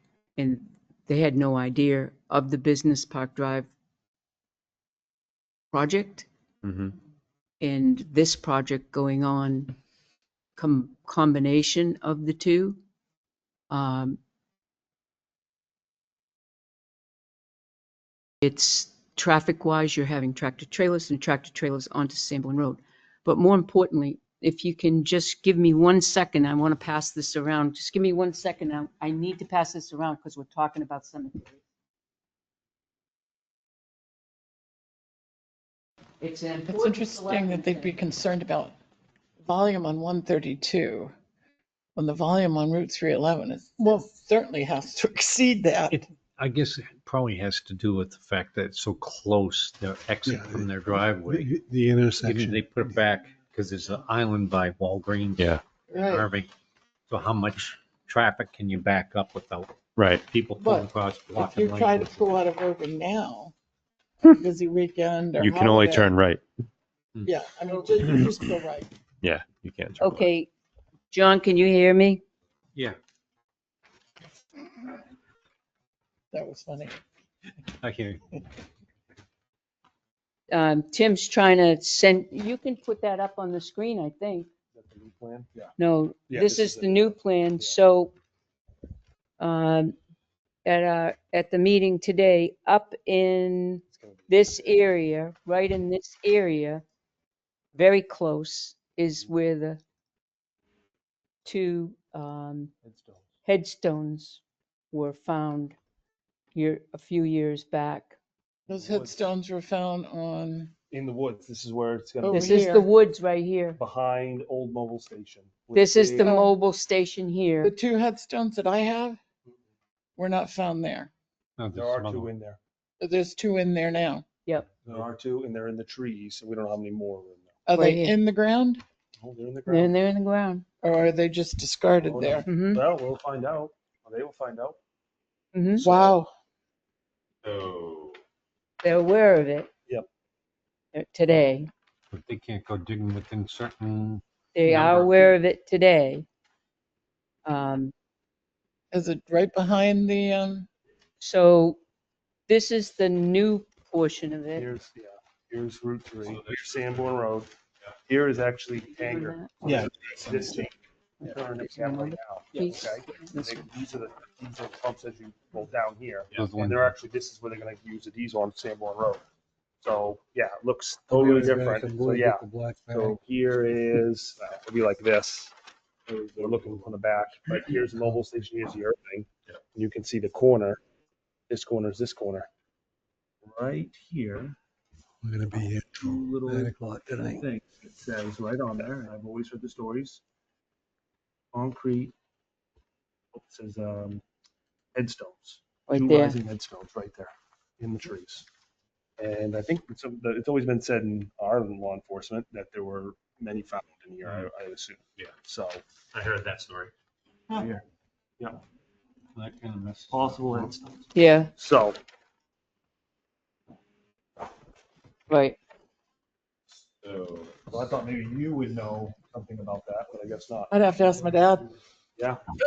and they had no idea of the Business Park Drive project Mhm. and this project going on, com- combination of the two. Um, It's, traffic-wise, you're having tractor-trailers and tractor-trailers onto Sanborn Road. But more importantly, if you can just give me one second, I want to pass this around. Just give me one second. I- I need to pass this around because we're talking about cemetery. It's an It's important interesting that they'd be selectment concerned about volume on 132 when the volume on Route 311 is, well, certainly has to exceed that. It- I guess it probably has to do with the fact that it's so close, their exit Yeah, from their The- driveway. The the Even intersection. they put it back because there's an island by Walgreens. Yeah, and Irving. So how much traffic can you back up without right. people pulling But across If blocking you try to lanes? pull out of Irving now, busy weekend or You can only holiday, turn right. Yeah, I mean, just, you just go right. Yeah, you can't turn. left. Okay, John, can you hear me? Yeah, That was funny. I hear you. Um, Tim's trying to send, you can put that up on the screen, I think. No, Yeah, this is the new plan, so um, at our, at the meeting today, up in this area, right in this area, very close is where the two um, headstones were found year, a few years back. Those headstones were found on, in the woods. This is where it's Over gonna be This is here. the woods right here. behind old mobile station. with This is the Oh. mobile station the here. two headstones that I have were not found there. No, There there's are another two one. in there. But There's two in there now. There are two, and they're in the trees, and we don't know how many more are in there. Are Right they here. in the ground Oh, they're in the They're, ground. they're in the ground. or are they just discarded Oh, no. there? hmm Well, we'll find out. Or They will find out. hmm So- Wow. They're aware of it. Yep. Uh, Today. But they can't go digging within certain, They are Number. aware of it today. Um, Is it right behind the, um, so this is the new portion of it. Here's, yeah, here's Route Three, here's Sanborn Road. Here is actually Tanger. Yeah. This thing. Yeah. Current it's down right now, Piece. okay? And they- These are the, these are the pumps as you go down here. those And ones- they're actually, this is where they're gonna use the diesel on Sanborn Road. So, yeah, it looks Oh, totally different. So, yeah. So here is, uh, it'll be like this. We're looking from the back, but here's the mobile station, here's the Irving. You can see the corner. This corner is this corner. Right here, We're gonna be here till two nine little o'clock tonight. things. It says right on there, and I've always heard the stories. Concrete. It says, um, headstones. Right Two there. Rising headstones right there in the trees. And I think it's, it's always been said in our law enforcement that there were many found in here, I, I assume. Yeah. So. I heard that story. that kind of mess. Possible headstones. Yeah, Um, So, right. So. well, I thought maybe you would know something about that, but I guess not. I'd have to ask my dad. Yeah.